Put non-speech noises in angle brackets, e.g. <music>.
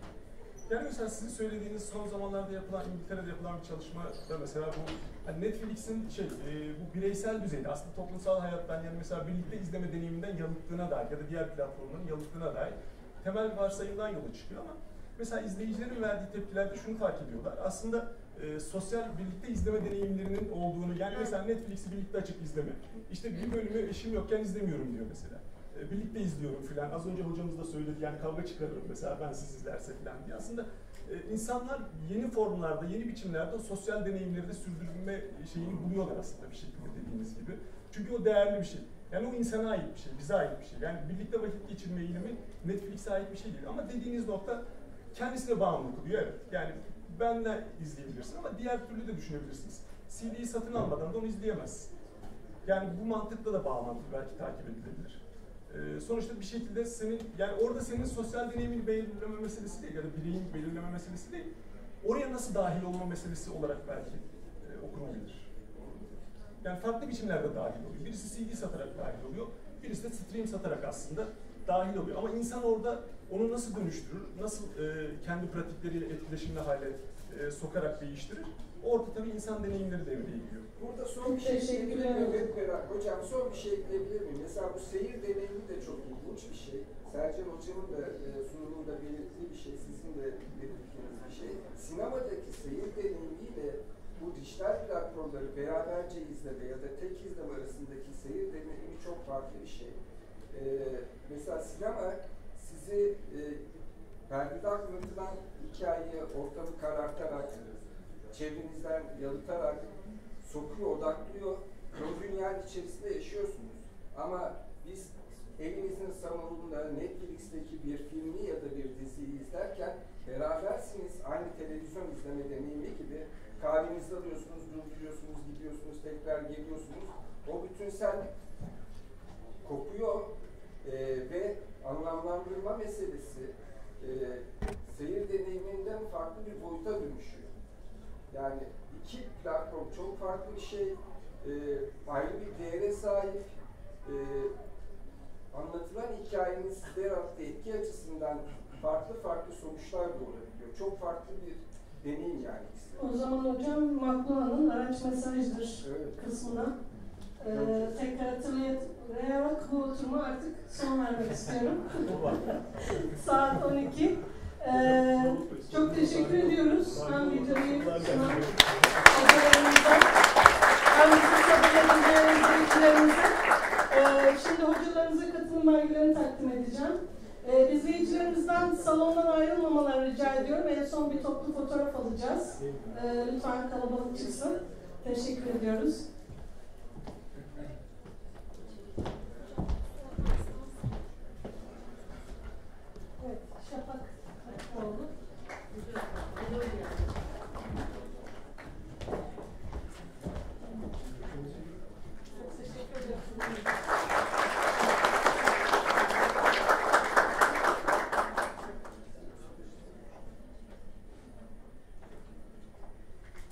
Yani mesela sizin söylediğiniz son zamanlarda yapılan, İngiltere'de yapılan bir çalışma da mesela bu hani Netflix'in şey, e, bu bireysel düzeyde aslında toplumsal hayattan yani mesela birlikte izleme deneyiminden yalıttığına dair ya da diğer platformların yalıttığına dair temel varsayımdan yola çıkıyor ama mesela izleyicilerin verdiği tepkilerde şunu fark ediyorlar. Aslında e, sosyal birlikte izleme deneyimlerinin olduğunu yani mesela Netflix'i birlikte açıp izleme. İşte bir bölümü eşim yokken izlemiyorum diyor mesela. E, birlikte izliyorum filan. Az önce hocamız da söyledi yani kavga çıkarırım mesela ben siz izlerse filan diye. Aslında e, insanlar yeni formlarda, yeni biçimlerde sosyal deneyimleri de sürdürme şeyini buluyorlar aslında bir şekilde dediğiniz gibi. Çünkü o değerli bir şey. Yani o insana ait bir şey, bize ait bir şey. Yani birlikte vakit geçirme eğilimi Netflix'e ait bir şey değil. Ama dediğiniz nokta kendisine bağımlı kılıyor evet. Yani ben de izleyebilirsin ama diğer türlü de düşünebilirsiniz. CD'yi satın almadan da onu izleyemezsin. Yani bu mantıkla da bağlantı belki takip edilebilir. Ee, sonuçta bir şekilde senin, yani orada senin sosyal deneyimini belirleme meselesi değil ya da bireyin belirleme meselesi değil. Oraya nasıl dahil olma meselesi olarak belki e, okunabilir. Yani farklı biçimlerde dahil oluyor. Birisi CD satarak dahil oluyor, birisi de stream satarak aslında dahil oluyor. Ama insan orada onu nasıl dönüştürür, nasıl e, kendi pratikleriyle etkileşimli hale e, sokarak değiştirir? Orada tabii insan deneyimleri devreye giriyor. Burada son bir şey ekleyebilir miyim? Evet, Berat. Hocam son bir şey ekleyebilir miyim? Mesela bu seyir deneyimi de çok ilginç bir şey. Sercan Hocam'ın da e, sunumunda belirttiği bir şey, sizin de belirttiğiniz bir şey. Sinemadaki seyir deneyimiyle bu dijital platformları beraberce izleme ya da tek izleme arasındaki seyir deneyimi çok farklı bir şey. E, mesela sinema sizi e, perdede anlatılan hikayeyi ortamı karartarak, çevrenizden yalıtarak sokuyor, odaklıyor. O dünyanın içerisinde yaşıyorsunuz. Ama biz evinizin salonunda Netflix'teki bir filmi ya da bir diziyi izlerken berabersiniz. Aynı televizyon izleme deneyimi gibi kahvenizi alıyorsunuz, durduruyorsunuz, gidiyorsunuz, tekrar geliyorsunuz. O bütünsellik kopuyor Ee, ve anlamlandırma meselesi e, seyir deneyiminden farklı bir boyuta dönüşüyor. Yani iki platform çok farklı bir şey, e, ayrı bir değere sahip. E, anlatılan hikayenin size yarattığı etki açısından farklı farklı sonuçlar doğurabiliyor. Çok farklı bir deneyim yani. O zaman hocam Makluhan'ın araç mesajdır Evet. kısmına e, tekrar hatırlayarak bu oturuma artık son vermek istiyorum. <laughs> Saat 12. E, çok teşekkür ediyoruz. Hem hem hocalarımıza hem bizi sabırla dinleyen izleyicilerimize. E, şimdi hocalarımıza katılım belgelerini takdim edeceğim. E, izleyicilerimizden salondan ayrılmamalarını rica ediyorum. En son bir toplu fotoğraf alacağız. E, lütfen kalabalık çıksın. Teşekkür ediyoruz. Evet, Şafak 어.